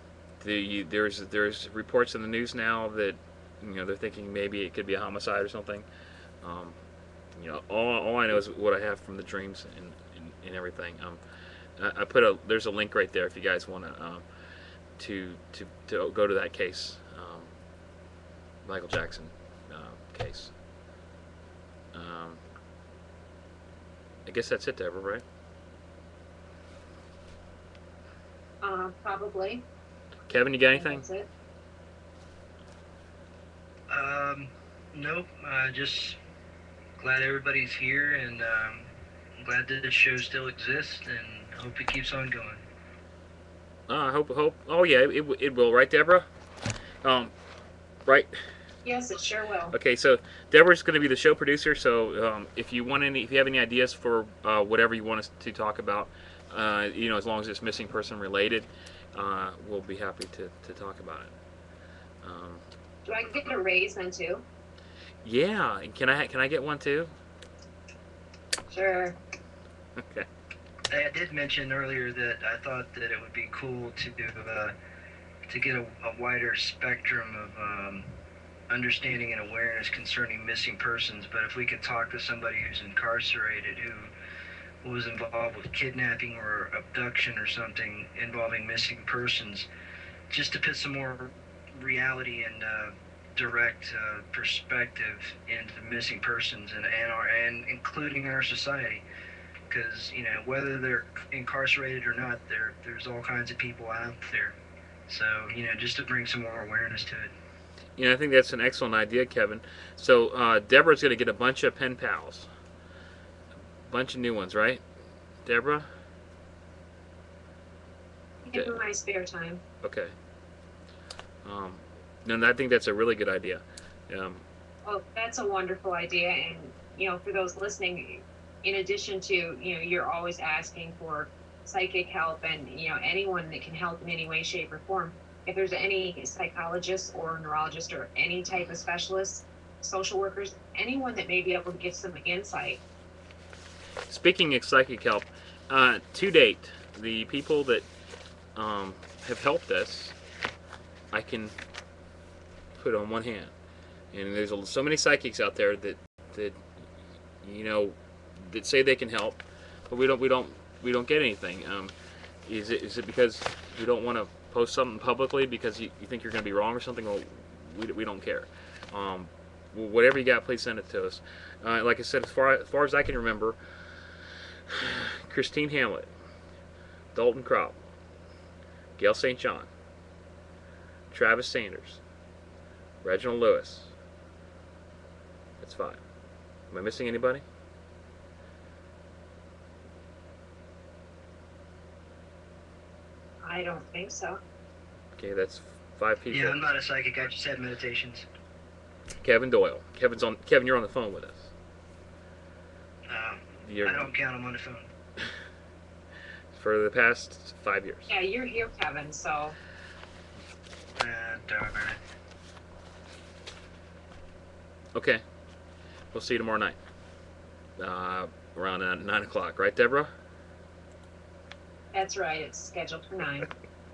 the there's there's reports in the news now that you know they're thinking maybe it could be a homicide or something. Um, you know, all, all I know is what I have from the dreams and, and, and everything. Um, I, I put a there's a link right there if you guys want to um, to to to go to that case, um, Michael Jackson uh, case. Um, I guess that's it, Deborah, right? uh, probably. Kevin, you got anything? That's it. Um, nope. Uh, just glad everybody's here, and um, I'm glad that this show still exists, and hope it keeps on going. Uh, I hope hope. Oh yeah, it, it, it will, right, Deborah? Um, right. Yes, it sure will. Okay, so Deborah's going to be the show producer. So um, if you want any, if you have any ideas for uh, whatever you want us to talk about, uh, you know, as long as it's missing person related, uh, we'll be happy to, to talk about it. Um, Do I get a raise then too? yeah, can I can I get one too? Sure. Okay. I did mention earlier that I thought that it would be cool to uh, to get a, a wider spectrum of um, understanding and awareness concerning missing persons. But if we could talk to somebody who's incarcerated who was involved with kidnapping or abduction or something involving missing persons, just to put some more reality and uh, direct uh, perspective into the missing persons and, and our and including our society because you know whether they're incarcerated or not, there there's all kinds of people out there. So you know, just to bring some more awareness to it. Know, I think that's an excellent idea, Kevin. So uh, Deborah's going to get a bunch of pen pals, bunch of new ones, right? Deborah. In my spare time. Okay. Um, no, I think that's a really good idea. Um, Well, that's a wonderful idea, and you know, for those listening, in addition to you know, you're always asking for psychic help, and you know, anyone that can help in any way, shape, or form. If there's any psychologist or neurologist or any type of specialist, social workers, anyone that may be able to give some insight. Speaking of psychic help, uh, to date, the people that um, have helped us, I can put on one hand. And there's so many psychics out there that that you know that say they can help, but we don't we don't we don't get anything. Um, is it is it because we don't want to post something publicly because you, you think you're going to be wrong or something? Well, we, we don't care. Um, whatever you got, please send it to us. Uh, like I said, as far as far as I can remember, Christine Hamlet, Dalton Crop, Gail St. John, Travis Sanders, Reginald Lewis. That's five. Am I missing anybody? I don't think so. Okay, that's five people. Yeah, I'm not a psychic. I just had meditations. Kevin Doyle. Kevin's on. Kevin, you're on the phone with us. Uh, You're, I don't count them on the phone. for the past five years. Yeah, you're here, Kevin, so Uh, darn it. Okay. We'll see you tomorrow night. Uh, around uh, 9 o'clock, right, Deborah? that's right. It's scheduled for nine.